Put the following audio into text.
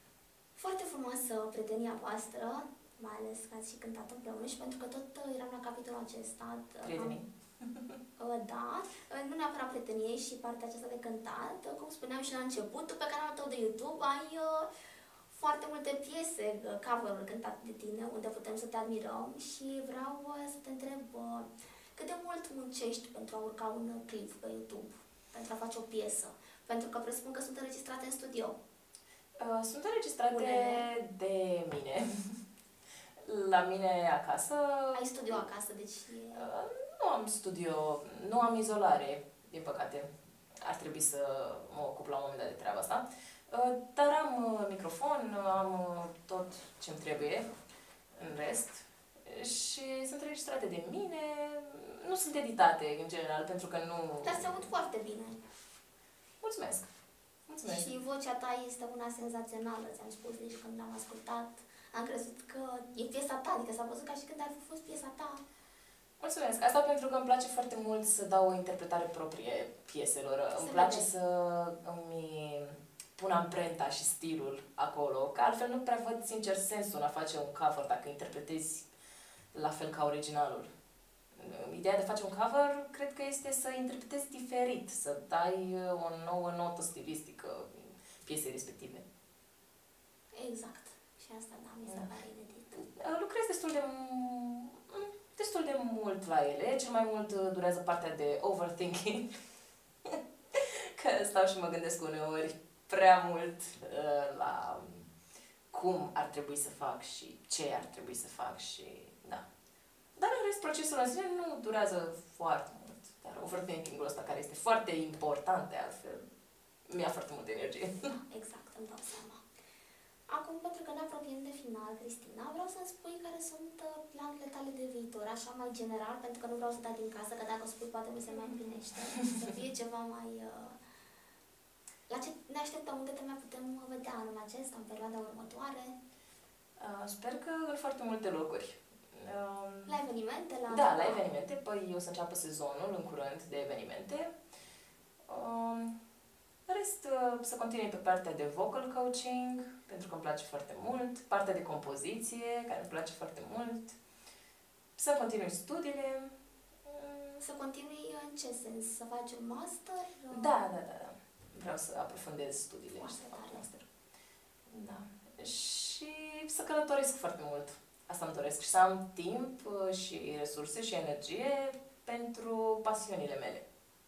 Foarte frumoasă prietenia voastră, mai ales că ați și cântat împreună și pentru că tot uh, eram la capitolul acesta. uh, Prietenii. Uh, Da, uh, nu neapărat prietenie și partea aceasta de cântat. Uh, Cum spuneam și la început, tu pe canalul tău de YouTube ai uh, foarte multe piese, uh, cover-uri cântate de tine, unde putem să te admirăm și vreau uh, să te întreb uh, cât de mult muncești pentru a urca un uh, clip pe YouTube, pentru a face o piesă, pentru că presupun că sunt înregistrate în studio. Uh, Sunt înregistrate Unele. de mine. La mine acasă. Ai studio acasă, deci e... Uh, Nu am studio, nu am izolare, din păcate. Ar trebui să mă ocup la un moment dat de treaba asta. Uh, Dar am uh, microfon, am uh, tot ce-mi trebuie în rest și sunt înregistrate de mine. Nu sunt editate, în general, pentru că nu... Dar se aud foarte bine. Mulțumesc! Mulțumesc! Și vocea ta este una senzațională, ți-am spus, deci când am ascultat, am crezut că e piesa ta, adică s-a văzut ca și când ar fi fost piesa ta. Mulțumesc! Asta pentru că îmi place foarte mult să dau o interpretare proprie pieselor. Se îmi place vede. să îmi pun amprenta și stilul acolo, că altfel nu prea văd sincer sensul în a face un cover dacă interpretezi la fel ca originalul. Ideea de a face un cover, cred că este să interpretezi diferit, să dai o nouă notă stilistică piesei respective. Exact. Și asta, da, mi se Da. pare inedit. Lucrez destul de, m- destul de mult la ele. Cel mai mult uh, durează partea de overthinking. că stau și mă gândesc uneori prea mult uh, la cum ar trebui să fac și ce ar trebui să fac și da. Dar în rest, procesul în sine nu durează foarte mult. Dar overthinking-ul ăsta, care este foarte important de altfel, mi-a foarte multă energie. Da, exact, îmi dau seama. Acum, pentru că ne apropiem de final, Cristina, vreau să-mi spui care sunt uh, planurile tale de viitor, așa mai general, pentru că nu vreau să dau din casă, că dacă o spui, poate mi se mai împlinește, să fie ceva mai... Uh... La ce ne așteptăm? Unde te mai putem vedea anul acesta, în perioada următoare? Uh, sper că în foarte multe locuri. Um, La evenimente? La Da, la evenimente. Păi o să înceapă sezonul în curând de evenimente. Um, în rest, uh, să continui pe partea de vocal coaching, pentru că îmi place foarte mult, partea de compoziție, care îmi place foarte mult, să continui studiile. Mm, Să continui în ce sens? Să faci un master? Da, da, da, da. Vreau să aprofundez studiile și să Foarte fac tare. master. Da. Și să călătoresc foarte mult. Asta îmi doresc. Și să am timp uh, și resurse și energie pentru pasiunile mele.